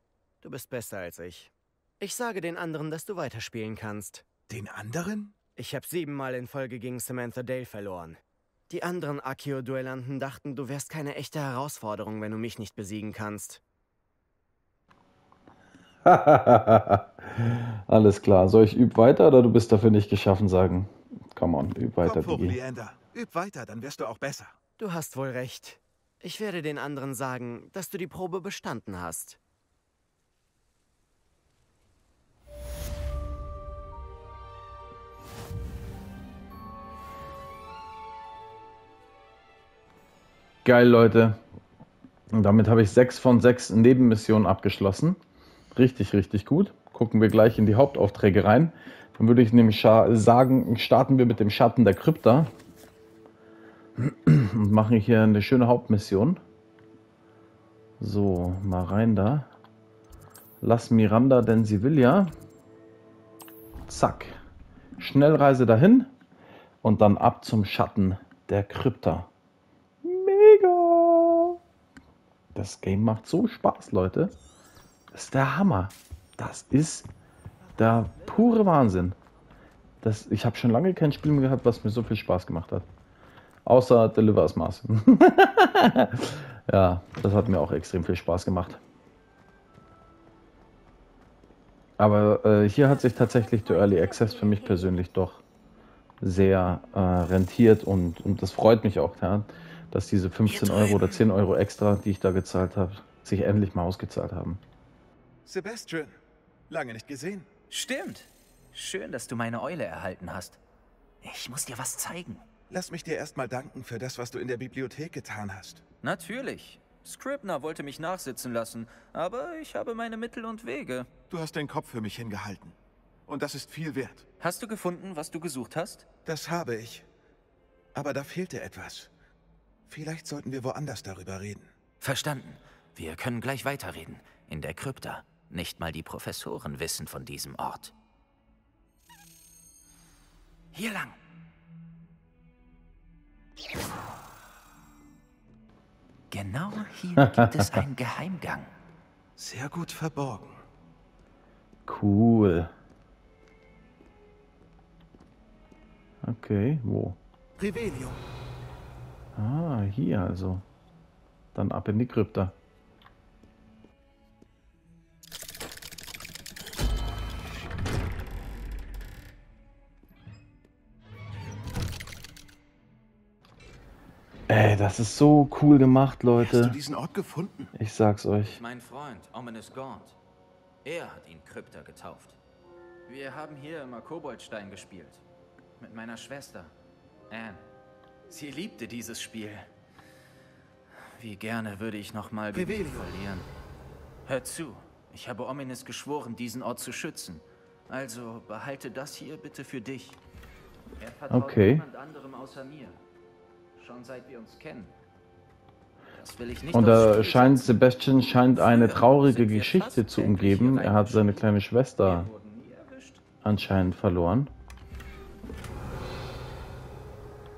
Du bist besser als ich. Ich sage den anderen, dass du weiterspielen kannst. Den anderen? Ich habe siebenmal in Folge gegen Samantha Dale verloren. Die anderen Akio-Duellanten dachten, du wärst keine echte Herausforderung, wenn du mich nicht besiegen kannst. Alles klar. Soll ich üb weiter oder du bist dafür nicht geschaffen sagen? Come on, üb weiter, Komm hoch, Leander. Üb weiter, dann wirst du auch besser. Du hast wohl recht. Ich werde den anderen sagen, dass du die Probe bestanden hast. Geil, Leute. Und damit habe ich sechs von sechs Nebenmissionen abgeschlossen. Richtig, richtig gut. Gucken wir gleich in die Hauptaufträge rein. Dann würde ich nämlich sagen, starten wir mit dem Schatten der Krypta und machen hier eine schöne Hauptmission. So, mal rein da. Lass Miranda, denn sie will ja. Zack. Schnellreise dahin und dann ab zum Schatten der Krypta. Das Game macht so Spaß, Leute. Das ist der Hammer. Das ist der pure Wahnsinn. Das, ich habe schon lange kein Spiel mehr gehabt, was mir so viel Spaß gemacht hat. Außer Deliver's Mars. ja, das hat mir auch extrem viel Spaß gemacht. Aber äh, hier hat sich tatsächlich der Early Access für mich persönlich doch sehr äh, rentiert und, und das freut mich auch, ja, dass diese 15 Euro oder 10 Euro extra, die ich da gezahlt habe, sich endlich mal ausgezahlt haben. Sebastian, lange nicht gesehen. Stimmt. Schön, dass du meine Eule erhalten hast. Ich muss dir was zeigen. Lass mich dir erstmal danken für das, was du in der Bibliothek getan hast. Natürlich. Scribner wollte mich nachsitzen lassen, aber ich habe meine Mittel und Wege. Du hast den Kopf für mich hingehalten. Und das ist viel wert. Hast du gefunden, was du gesucht hast? Das habe ich. Aber da fehlte etwas. Vielleicht sollten wir woanders darüber reden. Verstanden. Wir können gleich weiterreden. In der Krypta. Nicht mal die Professoren wissen von diesem Ort. Hier lang. Genau hier gibt es einen Geheimgang. Sehr gut verborgen. Cool. Okay, wo? Revelio. Ah, hier also. Dann ab in die Krypta. Ey, das ist so cool gemacht, Hast du Leute. diesen Ort gefunden? Ich sag's euch. Mein Freund, Ominous Gaunt. Er hat ihn Krypta getauft. Wir haben hier immer Koboldstein gespielt. Mit meiner Schwester, Anne. Sie liebte dieses Spiel. Wie gerne würde ich noch mal gegen ihn Revelio. verlieren. Hör zu, ich habe Ominous geschworen, diesen Ort zu schützen. Also behalte das hier bitte für dich. Er vertraut Okay. niemand anderem außer mir. Schon seit wir uns kennen. Das will ich nicht Und da scheint. Sebastian scheint eine traurige Geschichte zu umgeben. Er hat seine kleine Schwester anscheinend verloren.